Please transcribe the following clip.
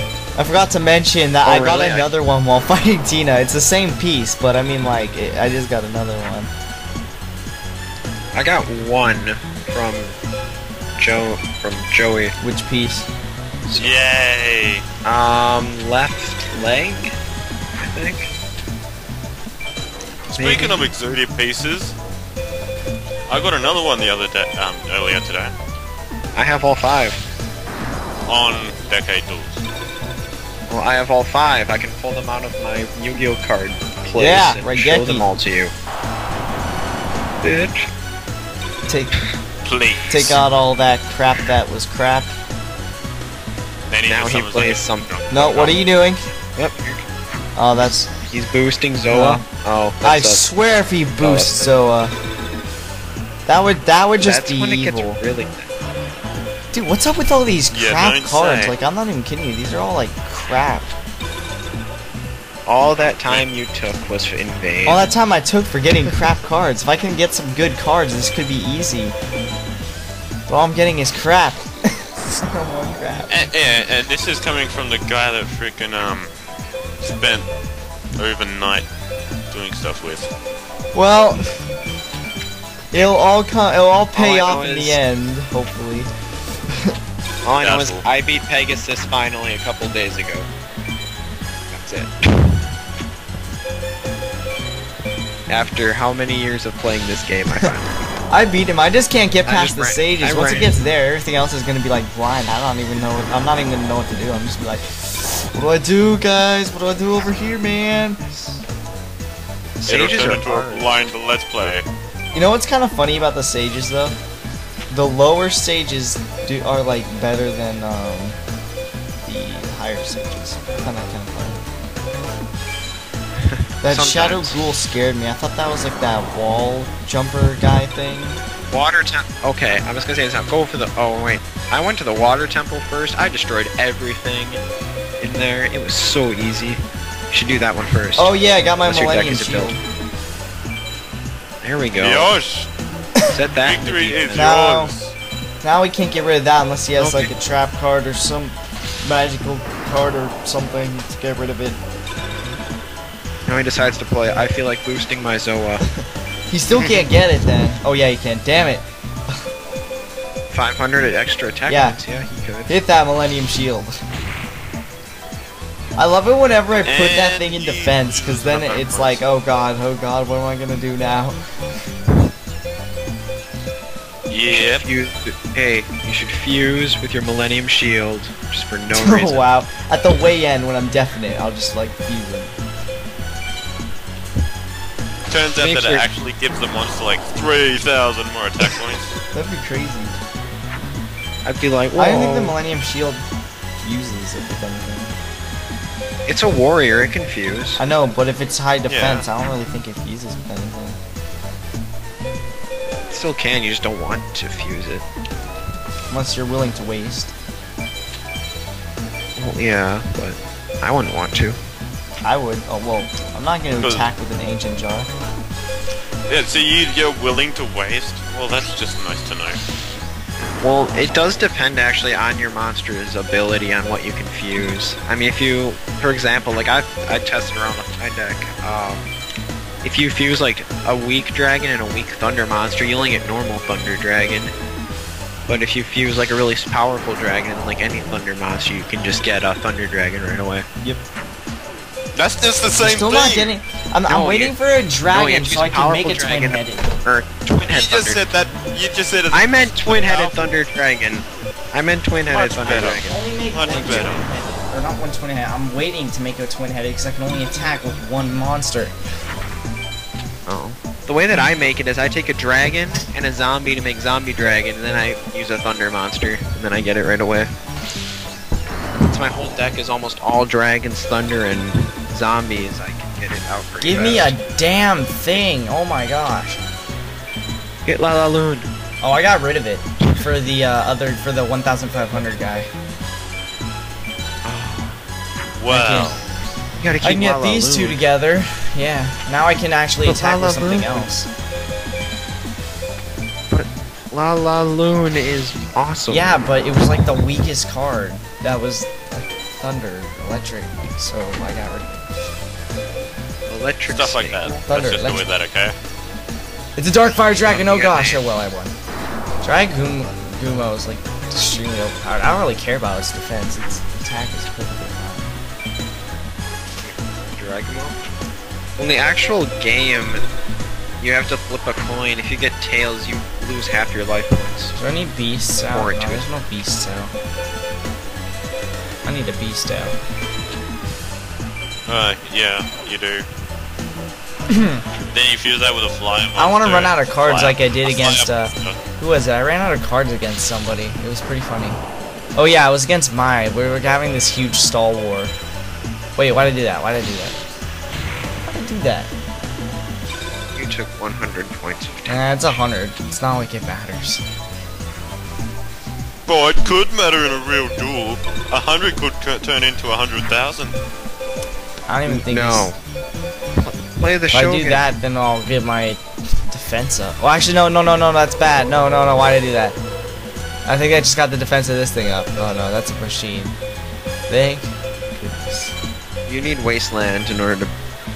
I forgot to mention that Oh, I got really? Another one while fighting Tina. It's the same piece, but I mean like it, I just got another one. I got one from Joe from Joey. Which piece? Yay! Um, left leg, I think. Speaking of Exodia pieces, I got another one the other day, um, earlier today I have all five. on Decade Duels. Well, I have all five. I can pull them out of my Yu-Gi-Oh card place Yeah, and Raigeki. show them all to you. Bitch. Take Please. take out all that crap that was crap. Then Now he plays a- something. No, what are you doing? Yep. Oh, that's He's boosting Zoa. Oh, I that's a- swear if he oh, boosts that's- Zoa, that would that would just that's be when it evil. gets really. Dude, what's up with all these crap don't cards? say. Like, I'm not even kidding you. These are all like crap. All that time you took was in vain. All that time I took for getting crap cards. If I can get some good cards, this could be easy. But all I'm getting is crap. so more crap. And, yeah, and this is coming from the guy that freaking um spent overnight doing stuff with. Well, it'll all come. It'll all pay All off in the end, hopefully. All I know is I beat Pegasus finally a couple days ago. That's it. After how many years of playing this game, I finally. I beat him. I just can't get past the ran- stages. I Once it gets there, everything else is gonna be like blind. I don't even know. I'm not even gonna know what to do. I'm just gonna be like, what do I do, guys? What do I do over here, man? It'll Sages turn are into hard. a blind let's play. You know what's kind of funny about the sages though? The lower stages do are like better than um, the higher stages. Kind of kind of funny. That shadow Sometimes. ghoul scared me. I thought that was like that wall jumper guy thing. Water temple. Okay, I was gonna say this. now. Go for the. Oh wait, I went to the water temple first. I destroyed everything in there. It was so easy. You should do that one first. Oh yeah, I got my Unless your deck Millennium Shield. build. There we go. Yosh! Set that. Victory is No. yours! Now we can't get rid of that unless he has Okay. like a trap card or some magical card or something to get rid of it. Now he decides to play. I feel like boosting my Zoa. He still can't get it then. Oh yeah, he can. Damn it. 500 extra attack Yeah. points. Yeah, he could. Hit that Millennium Shield. I love it whenever I put that thing in defense, because then it's like, oh god, oh god, what am I gonna do now? Yep. Fuse, hey, you should fuse with your Millennium Shield just for no oh reason. wow. At the way end, when I'm definite, I'll just like fuse him. Turns out Make that sure- it actually gives the monster like 3,000 more attack points. That'd be crazy. I'd be like, I don't think the. Millennium Shield fuses it with anything. It's a warrior. It can fuse. I know, but if it's high defense, I don't really think it fuses with anything. It still can. You just don't want to fuse it. Unless you're willing to waste. Well, yeah, but I wouldn't want to. I would. Oh, well, I'm not going to attack with an Ancient Jar. Yeah, so you, you're willing to waste? Well, that's just nice to know. Well, it does depend actually on your monster's ability on what you can fuse. I mean, if you, for example, like I I tested around with my deck. Um, if you fuse like a weak dragon and a weak thunder monster, you only get normal thunder dragon. But if you fuse like a really powerful dragon, like any thunder monster, you can just get a thunder dragon right away. Yep. That's just the same still thing! not getting. I'm, No, I'm waiting for a dragon you so I can make a twin-headed. Or twin You head just said that. You just said it. I meant twin-headed thunder dragon. I meant twin-headed thunder dragon. Only make Much one better. twin-headed. Or not one twin headed. I'm waiting to make a twin headed because I can only attack with one monster. Oh. The way that I make it is I take a dragon and a zombie to make zombie dragon, and then I use a thunder monster, and then I get it right away. So my whole deck is almost all dragons, thunder, and zombies. I can get it out pretty Give me a damn thing. Oh my gosh. Get La La Loon. Oh, I got rid of it for the uh, other for the 1,500 guy. Wow. You gotta keep I can get La La these two together. Yeah. Now I can actually But attack La with something Loon- else. But La La Loon is awesome. Yeah, but it was like the weakest card. That was like thunder, electric. So I got rid of it. Electric Stuff like Snake. that. Thunder, Let's just go with that, okay? It's a dark fire dragon. Oh gosh! man. Oh well, I won. Dragon Gumo is like extremely overpowered. I don't really care about its defense. Its attack is perfectly fine. Dragon Ball? In the actual game, you have to flip a coin. If you get tails, you lose half your life points. Is there any beasts out? More No, there's no beasts out. I need a beast out. Uh, yeah, you do. then you fuse that with a fly I wanna run out of cards Fly- like I did against, uh. Who was it? I ran out of cards against somebody. It was pretty funny. Oh yeah, it was against Mai. We were having this huge stall war. Wait, why did I do that? Why did I do that? Why did I do that? You took 100 points of damage. Eh, it's hundred. It's not like it matters. Boy, it could matter in a real duel. A hundred could turn into a hundred thousand. I don't even think. No. Play the If I Shogun. do that, then I'll get my defense up. Well, actually, no, no, no, no, that's bad. No, no, no. Why did I do that? I think I just got the defense of this thing up. Oh no, that's a machine. Thank goodness. You need Wasteland in order to